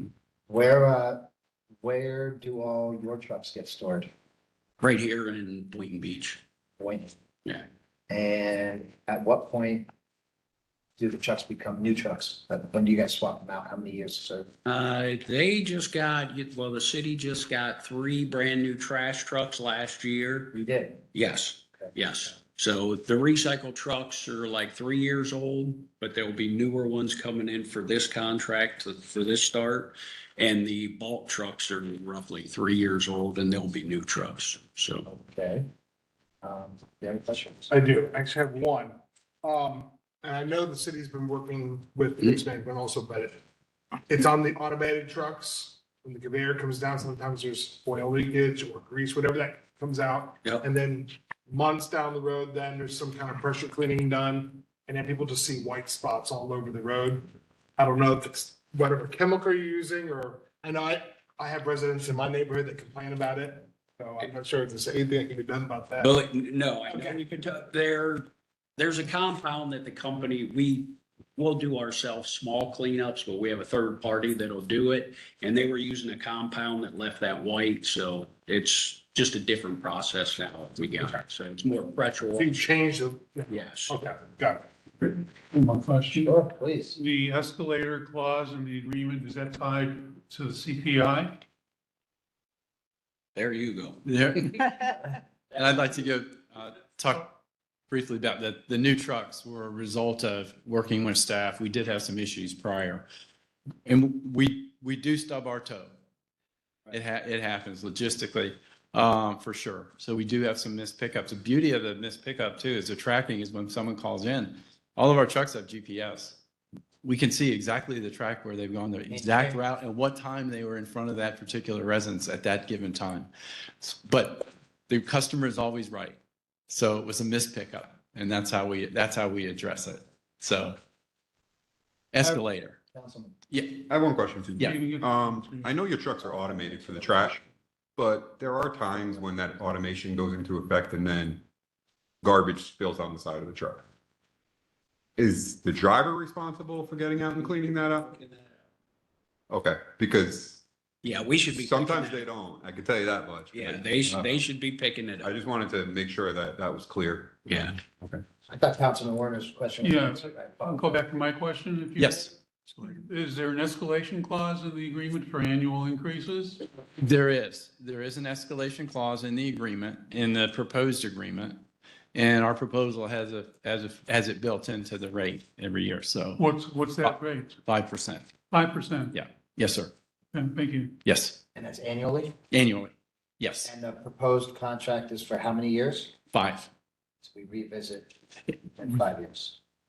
Where, uh, where do all your trucks get stored? right here in Boynton Beach. Point. Yeah. And at what point do the trucks become new trucks? Uh, When do you guys swap them out? How many years So Uh, they just got, well, the city just got three brand new trash trucks last year. You did. Yes, Okay. yes. So the recycle trucks are like three years old, but there will be newer ones coming in for this contract, for this start. And the bulk trucks are roughly three years old and they'll be new trucks. So. Okay. Um, do you have any questions? I do. I actually have one. Um, and I know the city's been working with the news bank, but also, but it's on the automated trucks. When the conveyor comes down, sometimes there's oil leakage or grease, whatever that comes out. Yep. And then months down the road, then there's some kind of pressure cleaning done, and then people just see white spots all over the road. I don't know if it's whatever chemical you're using, or, I know I, I have residents in my neighborhood that complain about it. So I'm not sure if there's anything that can be done about that. But no, I know Okay. you can tell, there, there's a compound that the company, we will do ourselves small cleanups, but we have a third party that'll do it. And they were using a compound that left that white, so it's just a different process now we got, it. so it's more pressure. If you change the, Oh. Yes, Okay, got it. One question. Sure, please. The escalator clause in the agreement, is that tied to the CPI? there you go. There, and I'd like to give, uh, talk briefly about that. The new trucks were a result of working with staff. We did have some issues prior. And we, we do stub our toe. It ha, it happens logistically, um, for sure. So we do have some missed pickups. The beauty of the missed pickup too is the tracking is when someone calls in. All of our trucks have GPS. We can see exactly the track where they've gone, the exact route and what time they were in front of that particular residence at that given time. But the customer is always right. So it was a missed pickup and that's how we, that's how we address it. So escalator. Councilman. Yeah, I have one question for you. Yeah. Mm-hmm. Um, I know your trucks are automated for the trash, but there are times when that automation goes into effect and then garbage spills on the side of the truck. Is the driver responsible for getting out and cleaning that up? Okay, because Yeah, we should be. picking sometimes that- they don't. I can tell you that much. Yeah, they, sh- they should be picking it I up. just wanted to make sure that that was clear. Yeah. I thought Councilman Warner's question. Yeah. I'll go back to my question. if you- yes, Is there an escalation clause in the agreement for annual increases? there is. There is an escalation clause in the agreement, in the proposed agreement. And our proposal has a, has a, has it built into the rate every year. So What's, what's Uh, that rate? 5%. Five percent? Yeah. Yes, sir. Thank you. Yes. And that's annually? Annually. Yes. And the proposed contract is for how many years? Five. So we revisit in five years.